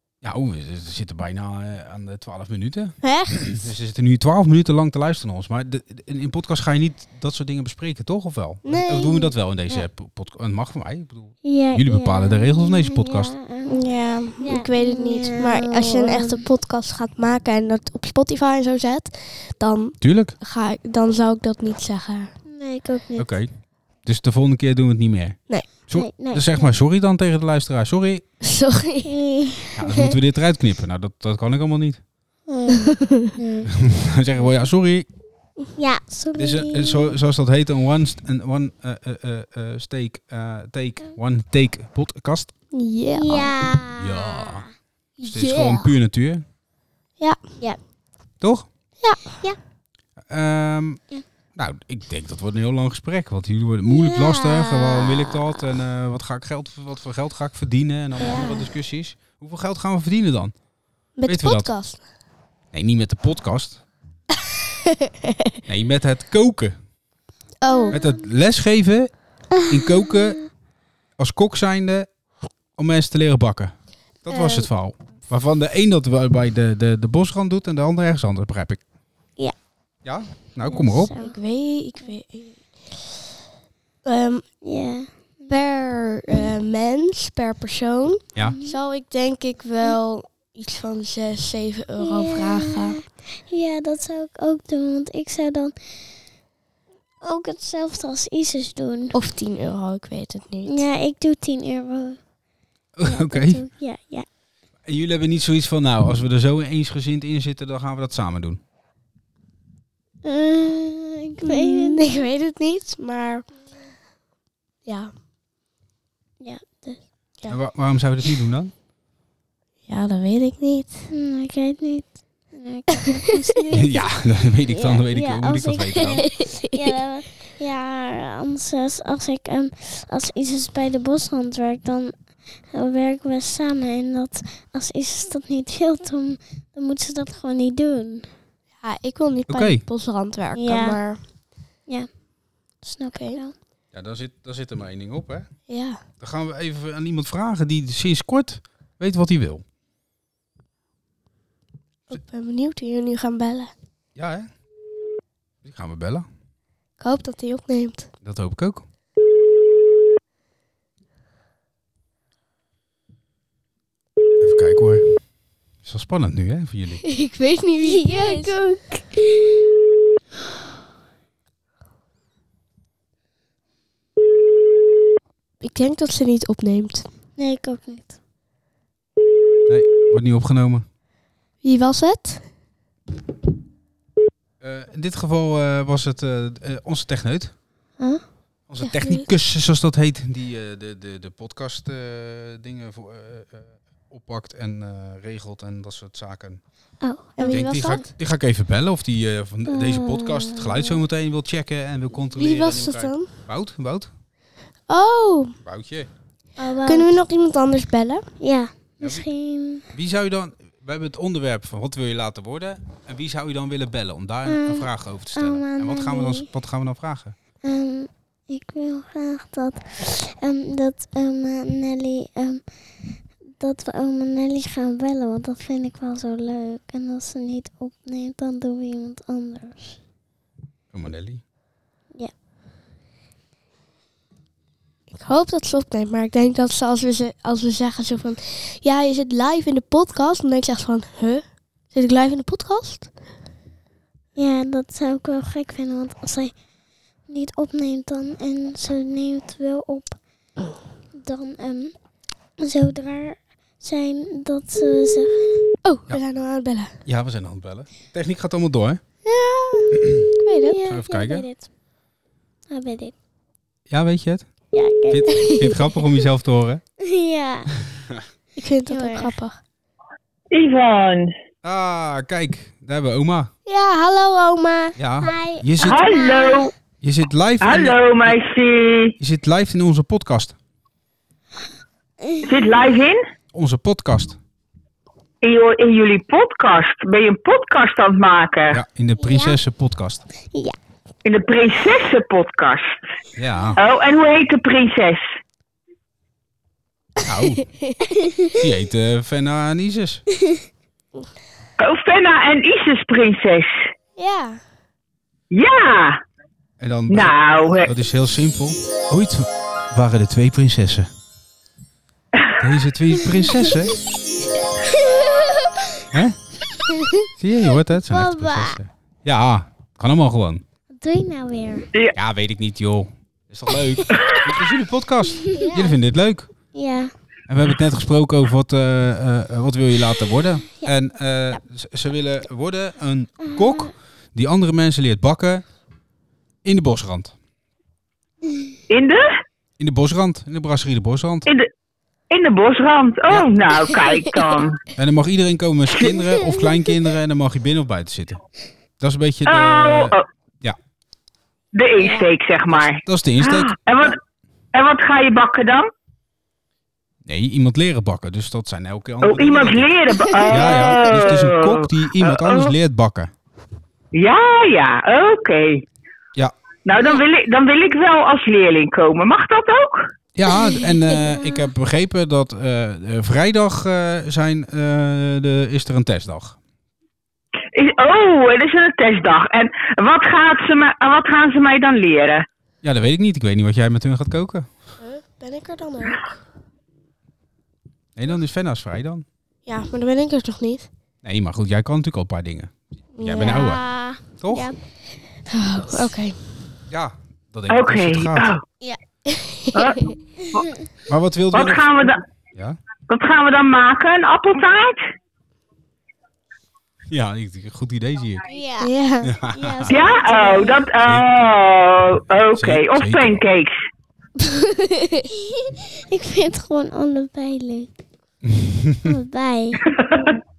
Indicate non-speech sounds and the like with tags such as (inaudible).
Ja, oeh, we we zitten bijna eh, aan de twaalf minuten. (clears throat) Echt? Dus we zitten nu twaalf minuten lang te luisteren naar ons. Maar de- de- in een podcast ga je niet dat soort dingen bespreken, toch? Of wel? Nee. Of doen we dat wel in deze Ja. podcast? Dat mag van mij. Ik bedoel, Ja, Jullie bepalen de regels van deze ja, podcast. ja. ehm, Ja, Ja. ik weet het niet. Maar als je een echte podcast gaat maken en dat op Spotify en zo zet, dan, Tuurlijk. ga ik, dan zou ik dat niet zeggen. (laughs) Nee, ik ook niet. Oké. Dus de volgende keer doen we het niet meer. Nee. Zo- Nee, nee. Dus zeg maar sorry dan tegen de luisteraar. Sorry. Sorry. (laughs) Nee. Ja, dan moeten we dit eruit knippen. Nou, dat, dat kan ik allemaal niet. (laughs) Nee. Dan zeggen we ja, sorry. Ja, sorry. Dit is een- een- zo, zoals dat heet, een one, st- een one eh, eh, eh, eh, steak, eh, take, one take podcast. Yeah. Ja. Ja. Dus dit is Yeah. gewoon puur natuur. Ja. Ja. Toch? Ja. Ja. Ehm, Ja. Nou, ik denk dat wordt een heel lang gesprek. Want jullie worden moeilijk Ja. lastig. en Waarom wil ik dat? En eh, wat, ga ik geld, wat voor geld ga ik verdienen? En allemaal Ja. andere discussies. Hoeveel geld gaan we verdienen dan? Met Weten de we dat? podcast. Nee, niet met de podcast. nee, met het koken. Oh, Met het lesgeven in koken als kok zijnde om mensen te leren bakken. Dat was Eh. het verhaal. Waarvan de een dat wel bij de, de, de bosrand doet en de ander ergens anders, begrijp ik. Ja. Ja? Nou, kom maar op. Zo. ik weet, ik weet. Ehm, Ja. per eh, mens, per persoon, (laughs) Ja. (laughs) zou ik denk ik wel iets van 6, 7 euro Ja. vragen. Ja, dat zou ik ook doen, want ik zou dan ook hetzelfde als Isis doen. Of 10 euro, ik weet het niet. Ja, ik doe 10 euro. (laughs) Ja, Oké. dat doe ik. Ja, ja. En jullie hebben niet zoiets van, nou, als we er zo eensgezind in zitten, dan gaan we dat samen doen. Eh, ik weet het Mm, niet. (laughs) Ik weet het niet, maar ja. Ja. En wa- waarom zou je dat niet doen (laughs) dan? Ja, dat weet ik niet. Hm, ik weet het niet. Nee, ik- dus (laughs) (laughs) ja, dat weet ik dan. Ja, Dat weet ik, ja, moet ik als dat ik- weten (laughs) dan? (laughs) ja, eh, ja, anders als- als ik ehm, als Isis bij de bosrand werkt, dan eh, werken we samen. En dat, als Isis dat niet wil, dan, dan moet ze dat gewoon niet doen. Ja, ik wil niet bij Oké. de bosrand werken, Ja. maar Snap je wel? Ja, daar zit, daar zit een mening op, hè? ja. Dan gaan we even aan iemand vragen die sinds kort weet wat hij wil. Ik ben benieuwd hoe jullie nu gaan bellen. Ja, hè? Dus Die gaan we bellen. Ik hoop dat hij opneemt. (laughs) Dat hoop ik ook. Even kijken hoor. is wel spannend nu, hè, voor jullie. ik weet niet wie Ja, het ik is. ook. Ik denk dat ze niet opneemt. Nee, ik ook niet. Wordt niet opgenomen. Wie was het? Eh, in dit geval eh, was het eh, eh, onze techneut. Huh? Onze Techneut. technicus, zoals dat heet, die eh, de, de, de podcast eh, dingen voor, eh, eh, oppakt en eh, regelt en dat soort zaken. Oh, En Ik wie denk, was die, dat? ga ik, die ga ik even bellen of die eh, van de- deze podcast het geluid zo meteen wil checken en wil controleren. Wie was en dat wil dan? kijken. Wout, Wout, Oh, Woutje. oh, wauw. kunnen we nog iemand anders bellen? Ja, misschien. Wie zou je dan... we hebben het onderwerp van wat wil je laten worden? En wie zou je dan willen bellen om daar een Eh, vraag over te stellen? oh, Amanda en wat gaan, we dan, Lee. wat gaan we dan vragen? Ehm, ik wil graag dat, ehm, dat oma Nelly, ehm, dat we oma Nelly gaan bellen, want dat vind ik wel zo leuk. En als ze niet opneemt, dan doen we iemand anders. Oh, Manelli. Ik hoop dat ze opneemt, maar ik denk dat ze als we, ze, als we zeggen zo van... Ja, je zit live in de podcast. Dan denk ik echt van, huh? Zit ik live in de podcast? Ja, dat zou ik wel gek vinden, want als zij niet opneemt dan en ze neemt wel op, dan ehm, zodra zijn dat ze zegt, Oh, Ja. we zijn al aan het bellen. Ja, we zijn aan het bellen. Techniek gaat allemaal door. hè? Ja, ik weet het. ja, even ik kijken. weet het. Ik weet het. Ja, weet je het? Ja, ik weet Vind vind (laughs) je het grappig om jezelf te horen? het. (laughs) Ja. Ik vind dat Heel ook erg. grappig. Yvonne. Ah, kijk. Daar hebben we oma. Ja, hallo oma. Ja. Hi. Je zit, Hallo. je zit, live, in, Hallo, meisje. je zit live in onze podcast. Zit live in? Onze podcast. In, jo- in jullie podcast. Ben je een podcast aan het maken? Ja, in de Prinsessen podcast. In de prinsessenpodcast. Ja. Oh, en hoe heet de prinses? Nou, die heet eh Fenna en Isis. Oh, Fenna en Isis prinses. Ja. Ja. En dan, Nou, hè. dat is heel simpel. Ooit waren er twee prinsessen. Deze twee prinsessen. Hè? Zie je, je hoort het. het zijn echte Baba. prinsessen. Ja, kan allemaal gewoon. Wat doe je nou weer? Ja, weet ik niet, joh. Is toch leuk? Dit is jullie podcast. Jullie vinden dit leuk. Ja. En we hebben het net gesproken over wat, eh, eh, wat wil je laten worden. En eh, ze- ze willen worden een kok die andere mensen leert bakken in de bosrand. in de? In de bosrand, in de brasserie de bosrand. In de? In de bosrand. Oh, nou, kijk dan. En dan mag iedereen komen met zijn kinderen of kleinkinderen en dan mag je binnen of buiten zitten. Dat is een beetje de, Oh, oh. (laughs) ja. De insteek, zeg maar. Ah, dat is de insteek. En wat, en wat ga je bakken dan? Nee, iemand leren bakken, dus dat zijn elke andere Oh, iemand dingen. leren ba- Oh. Ja, ja, dus het is een kok die iemand anders leert bakken. Ja, ja, oké. Ja. Nou, dan wil, ik, dan wil ik wel als leerling komen. Mag dat ook? Ja, (laughs) en eh, ik heb begrepen dat eh, eh, vrijdag eh, zijn, eh, de, is er een testdag. Is- oh, het is een testdag. En wat, gaat ze me, wat gaan ze mij dan (laughs) leren? Ja, dat weet ik niet. Ik weet niet wat jij met hun gaat koken. Ben ik er dan ook? Nee, dan is Venna's vrij dan. Ja, maar dan ben ik er toch niet? Nee, maar goed, jij kan natuurlijk al een paar dingen. Jij bent Ja. ouder, toch? Ja. Ja, Oh, Oké. dat denk Oké. ik als het gaat. Oh, Maar wat wilde je wat, nog- gaan we dan, Ja? wat gaan we dan maken? Een appeltaart? Ja, ik- goed idee zie ik. Ja. Ja. (laughs) Ja. zo- Ja? Oh, dat... Oh, oké. Zeker, Of zeker. pancakes. ik vind het gewoon allebei (laughs) leuk. allebei.